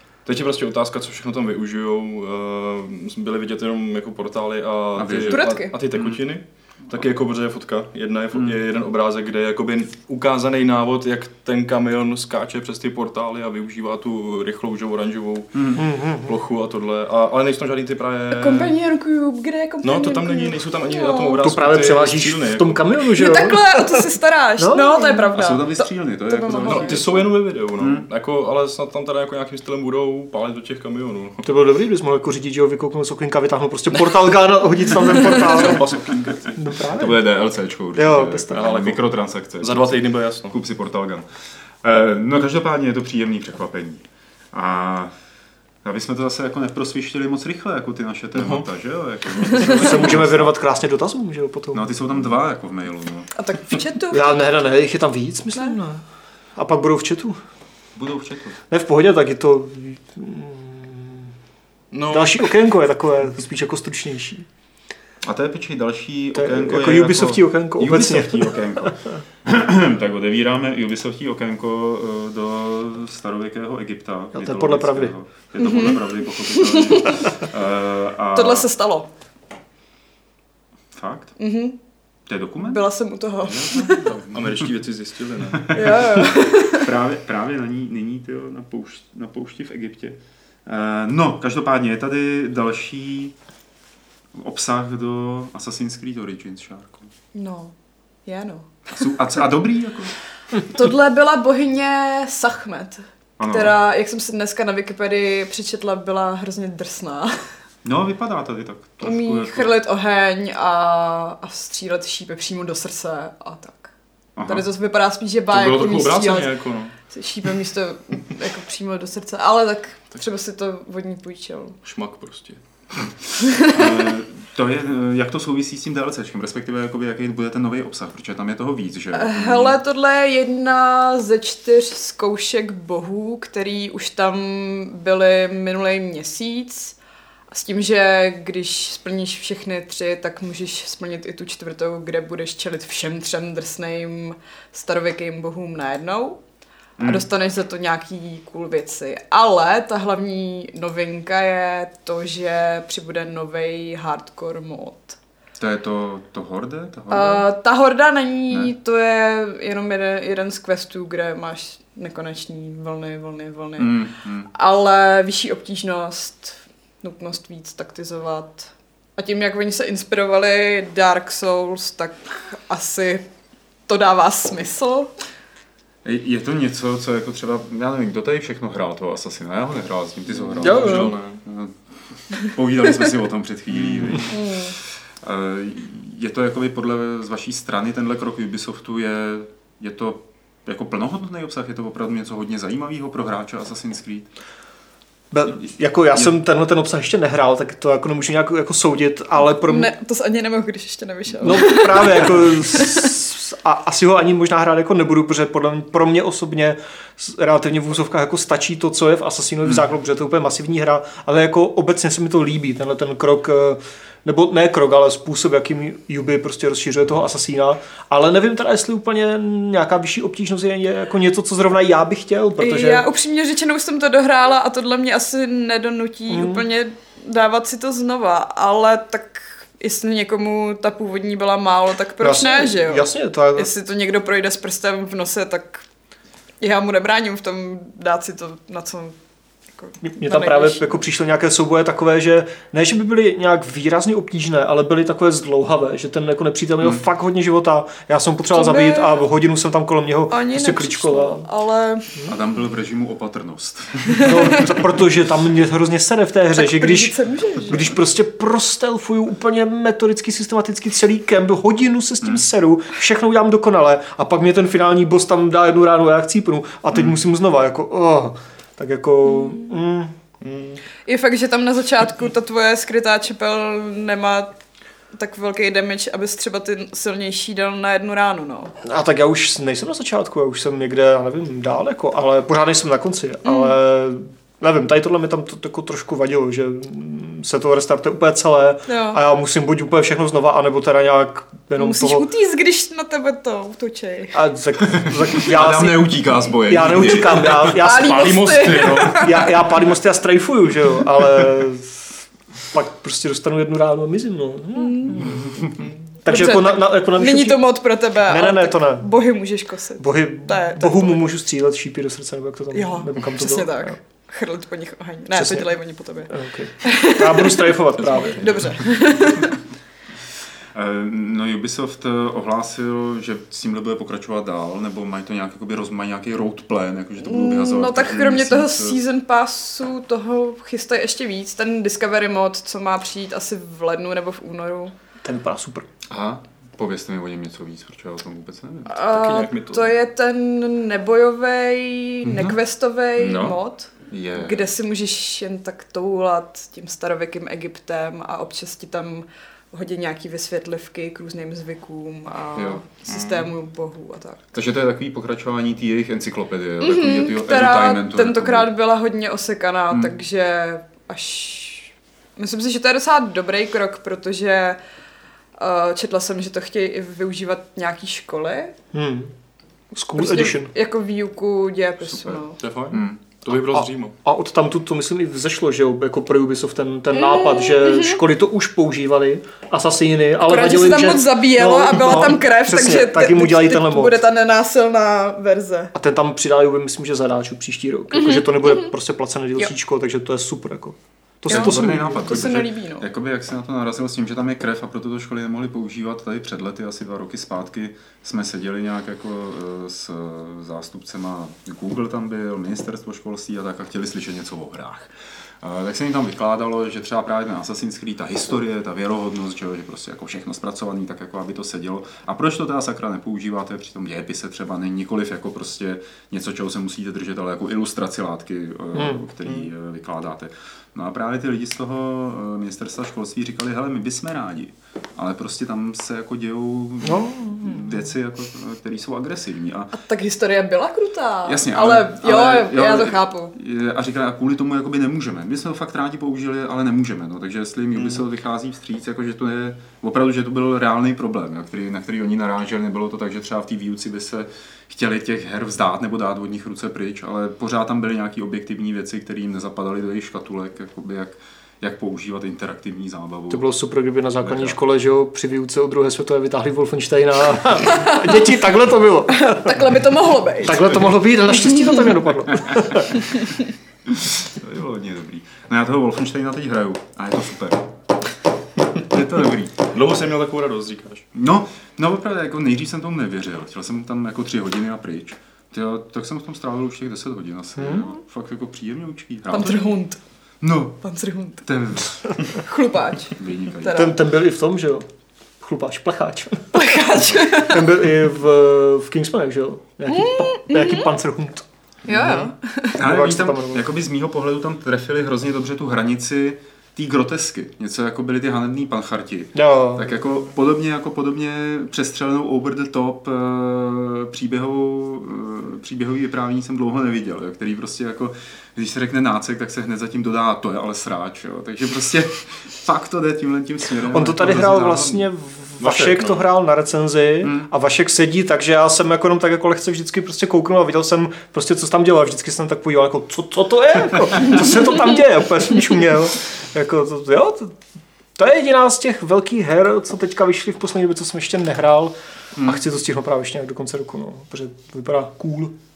Teď je prostě otázka, co všechno tam využijou. Eh, Byly vidět jenom jako portály a, A ty, věže. Turretky. Mm. a, a ty tekutiny. Taky jako protože je fotka. Jedna je, fo- je jeden obrázek, kde je jakoby ukázaný návod, jak ten kamion skáče přes ty portály a využívá tu rychlou, že oranžovou Mm. plochu a tohle. A, ale nejsou tam žádný ty právě... Companion Cube, kde je Companion Eh, No to tam Cube? není, nejsou tam ani Jo. na tom obrázku To právě ty převážíš střílny, v jako. tom kamionu, že Jo, jo? No takhle, o to se staráš. No. No, to je A pravda. jsou tam i To- střílny, to je to jako by mohlo No, zajímavé. být. ty jsou jenom ve videu, no. Mm. Jako, ale snad tam teda jako nějakým stylem budou pálit do těch kamionů. To bylo dobrý, kdybys mohl jako řídit, že jo, vykouknout z okýnka, vytáhnout prostě portal gun a hodit tam ten portál. No To právě. bude DLCčko určitě. Jo, bez tak. ale mikrotransakce. Za dva týdny bude jasno. Kup si Portal Gun. Eh, No každopádně je to příjemný překvapení. A Aby jsme to zase jako neprosvištili moc rychle, jako ty naše témata, no. že jo? Jako, se můžeme věnovat krásně dotazům, že jo, potom. no ty jsou tam dva jako v mailu, no. A tak v chatu. No. Já ne, ne, ne, jich je tam víc, myslím, ne. A pak budou v chatu. Budou v chatu. Ne, v pohodě, tak je to... No, Další okénko je takové spíš jako stručnější. A to je pečej další To je okénko. jako je Ubisoftí okénko, obecně. Ubisoftí okénko. tak otevíráme Ubisoftí okénko eh, do starověkého Egypta. No, to je mytologického. podle pravdy. no. Je to podle pravdy, pochopitelně. Eh, a... Mhm. Tohle se stalo. Fakt? Mhm. To je dokument? Byla jsem u toho. američtí věci zjistili, ne? Jo, jo. právě, právě na ní, nyní tyjo, na, poušť, na poušti v Egyptě. Eh, No, každopádně je tady další obsah do Assassin's Creed Origins, Šárko. No, je no. A, jsou, a, co- a dobrý, jako? Tohle byla bohyně Sachmet, Ano. která, jak jsem si dneska na Wikipedii přečetla, byla hrozně drsná. No, vypadá tady tak trošku Umí jako- chrlit oheň a, a střílet šípy přímo do srdce a tak. Aha. Tady to vypadá spíš, že To bá bylo jako trochu umí obráceně, střílet jako no. šípem místo jako přímo do srdce, ale tak třeba si to vodní půjčil. Šmak prostě. Eh, to je, eh, jak to souvisí s tím DLCčkem, respektive jakoby, jaký bude ten nový obsah, protože tam je toho víc, že? Eh, Hele, tohle je jedna ze čtyř zkoušek bohů, který už tam byly minulý měsíc. S tím, že když splníš všechny tři, tak můžeš splnit i tu čtvrtou, kde budeš čelit všem třem drsným starověkým bohům najednou. A dostaneš za to nějaký cool věci. Ale ta hlavní novinka je to, že přibude nový hardcore mod. To je to, to horde? To horde? Uh, ta horda není, Ne. ne. to je jenom jeden, jeden z questů, kde máš nekoneční vlny, vlny, vlny. Mm. Mm, mm. Ale vyšší obtížnost, nutnost víc taktizovat. A tím, jak oni se inspirovali Dark Souls, tak asi to dává smysl. Je to něco, co jako třeba, já nevím, kdo tady všechno hrál toho Assassina, já ho nehrál s ním, ty jsi ho hrál. Eh, Jo, jo. Bohužel ne. Povídali jsme si o tom před chvílí. Mm. viď? Eh, Je to jakoby podle z vaší strany tenhle krok Ubisoftu je, je to jako plnohodnotný obsah, je to opravdu něco hodně zajímavého pro hráče Assassin's Creed. Be, jako já jsem tenhle ten obsah ještě nehrál, tak to jako nemůžu nějak jako soudit, ale pro mě... Ne, to jsi ani nemohl, když ještě nevyšel. No právě jako s- a asi ho ani možná hrát jako nebudu, protože podle mě, pro mě osobně s- relativně v úzovkách jako stačí to, co je v Assassinovi v základu, protože to je úplně masivní hra, ale jako obecně se mi to líbí, tenhle ten krok, eh, nebo ne krok, ale způsob, jakým Yubi prostě rozšířuje toho Assassina, ale nevím teda, jestli úplně nějaká vyšší obtížnost je, je jako něco, co zrovna já bych chtěl, protože... Já upřímně řečeno už jsem to dohrála a tohle mě asi nedonutí Mhm. mm. úplně dávat si to znova, ale tak jestli někomu ta původní byla málo, tak proč jasně, ne, že jo? Jasně, to je... Jestli to někdo projde s prstem v nose, tak já mu nebráním v tom dát si to na co... Jako, Mně- na Mně tam právě nejbližší. jako přišly nějaké souboje takové, že ne, že by byly nějak výrazně obtížné, ale byly takové zdlouhavé, že ten jako nepřítel měl hmm. fakt hodně života, já jsem ho potřeboval To by zabít a hodinu jsem tam kolem něho Ani prostě nepřišlo, kličkoval. ale... A tam byl v režimu opatrnost. No, to, protože tam mě hrozně sere v té hře, že když, Se můžeš, že? když prostě prostelfuju úplně metodicky, systematicky celý kemp, hodinu se s Hmm. tím seru, všechno udělám dokonale a pak mě ten finální boss tam dá jednu ránu a já chcípnu a Hmm. teď musím znova, jako oh, tak jako... Mm. Je fakt, že tam na začátku ta tvoje skrytá čepel nemá tak velký damage, abys třeba ty silnější dal na jednu ránu, no. A tak já už nejsem na začátku, já už jsem někde, já nevím, dál jako, ale pořád nejsem na konci, Hmm. mm. ale nevím, tady tohle mi tam to, jako trošku vadilo, že mm, se to restartuje úplně celé Jo. a já musím buď úplně všechno znova, anebo teda nějak jenom Musíš toho... utíct, když na tebe to utočej. A tak, tak já, Adam si, neutíká z boje. já nikdy. neutíkám, já, já, Pálí spálím- Pálí mosty. mosty, no. já, já pálím mosty a strajfuju, že jo, ale pak prostě dostanu jednu ránu a mizím, no. Takže Hmm. Dobře, jako na, tak na, jako na Není to mod pro tebe, Ne, ne, ale ne, tak to ne. bohy můžeš kosit. Bohy, To je- to je bohu mu bohy. můžu střílet šípy do srdce, nebo jak to tam, Jo, nebo kam to přesně bylo. tak. Jo. Chrlit po nich oheň. Ne, Přesně. to dělají oni po tobě. Okay. Já budu strajfovat právě. Dobře. Eh, No Ubisoft eh, ohlásil, že s tímhle bude pokračovat dál, nebo mají to nějak, jakoby, roz, mají nějaký road plan, jako, že to budou vyhazovat. No tak každý kromě toho měsíc, eh. season passu toho chystají ještě víc. Ten Discovery mod, co má přijít asi v lednu nebo v únoru. Ten vypadá super. Aha, povězte mi o něm něco víc, protože já o tom vůbec nevím. A nějak mi to- Mhm. to je ten nebojový, nekvestový No. mod. Je. kde si můžeš jen tak toulat tím starověkým Egyptem a občas ti tam hodí nějaký vysvětlivky k různým zvykům a Jo. jo. systému bohů a tak. Takže to je takový pokračování té jejich encyklopedie, takový Mm-hmm, tyho která edutainmentu, tentokrát takový. byla hodně osekaná, Mm. hmm. takže až... Myslím si, že to je docela dobrý krok, protože uh, četla jsem, že to chtějí i využívat nějaký školy. Hmm. School edition. Jako výuku dějepisu. Super. No. To je fajn. Hmm. To by bylo A- z Říma. A od tamtud to myslím i vzešlo, že jo, jako pro Ubisoft ten, Mm, ten nápad, že školy to už používali, asasíny, ale mhm. Akorát, že vadilo se jim, tam že... moc zabíjelo no, a byla no, tam krev, přesně, takže tak jim te- udělají teď tenhle to mod. bude ta nenásilná verze. A ten tam přidali, myslím, že zadáčů příští rok. Mm-hmm. Jako, že to nebude mm-hmm. prostě placené DLCčko, takže to je super. Jako. To, se, Mhm, Jo. To to, se, je nápad, To se protože mi líbí, no. Jakoby jak se na to narazil s tím, že tam je krev a proto to školy nemohli používat, tady před lety, asi dva roky zpátky, jsme seděli nějak jako eh, s zástupcema, Google tam byl, ministerstvo školství a tak a chtěli slyšet něco o hrách. Eh, Tak se jim tam vykládalo, že třeba právě ten Assassin's Creed, ta historie, ta věrohodnost, že, jo, že prostě jako všechno zpracovaný, tak jako aby to sedělo. A proč to teda sakra nepoužíváte při tom dějepise třeba, ne, nikoliv jako prostě něco, čeho se musíte držet, ale jako ilustraci látky, hmm. který eh, vykládáte. No a právě ty lidi z toho eh, ministerstva školství říkali, hele, my bychom rádi, ale prostě tam se jako dějou No. no. věci, jako, které jsou agresivní. A A tak historie byla krutá. Jasně, ale, jo, ale- já to chápu. je- A říkali, a kvůli tomu jakoby nemůžeme. My jsme to fakt rádi použili, ale nemůžeme. No. Takže jestli Hmm. jim Ubisoft vychází vstříc, jako že to je opravdu, že to byl reálný problém, na který, na který oni naráželi. Nebylo to tak, že třeba v té výuci by se chtěli těch her vzdát nebo dát od nich ruce pryč, ale pořád tam byly nějaké objektivní věci, které jim nezapadaly do jejich škatulek, jakoby jak, jak používat interaktivní zábavu. to bylo super, kdyby na základní škole, že jo, při výuce o druhé světové vytáhli Wolfensteina. A děti, takhle to bylo. Takhle by to mohlo být. Takhle to mohlo být, ale naštěstí to tak nedopadlo. To bylo hodně dobrý. No já toho Wolfensteina teď hraju a je to super. Je to dobrý. Dlouho jsem měl takovou radost, říkáš. No, no opravdu, jako nejdřív jsem tomu nevěřil. Chtěl jsem tam jako tři hodiny a pryč. Tyjo, tak jsem v tom strávil už těch 10 hodin asi. Hmm. Fakt jako příjemně učí. Panzerhund. No, Panzerhund. to je Chlupáč. vynikající. Teda. Ten, ten byl i v tom, že jo. Chlupáč, plecháč. Plekáč. Ten byl i v, v Kingsmanech, že jo. Nějaký, pa, nějaký panzerhund. jo, jo. Ale Jak oni se tam, to jmenovalo? jakoby z mýho pohledu tam trefili hrozně dobře tu hranici té grotesky. Něco jako byly ty hanební pancharti. Jo. Tak jako podobně, jako podobně přestřelenou over the top eh, příběhovou, eh, příběhový vyprávění jsem dlouho neviděl, jo, který prostě jako, když se řekne nácek, tak se hned zatím dodá, to je ale sráč, jo. takže prostě fakt to jde tímhle tím směrem. On to Je tady hrozně hrál zábavný. vlastně, Vašek, Vašek no. to hrál na recenzi a Vašek sedí, takže já jsem jako jenom tak jako lehce vždycky prostě kouknul a viděl jsem prostě, co se tam dělo a vždycky jsem tak podíval, jako co, co to je, jako, co se to tam děje, úplně jsem čuměl, jako to, jo, to, to je jediná z těch velkých her, co teďka vyšly v poslední době, co jsem ještě nehrál a chci to stihnout právě ještě nějak do konce roku, no, protože to vypadá cool.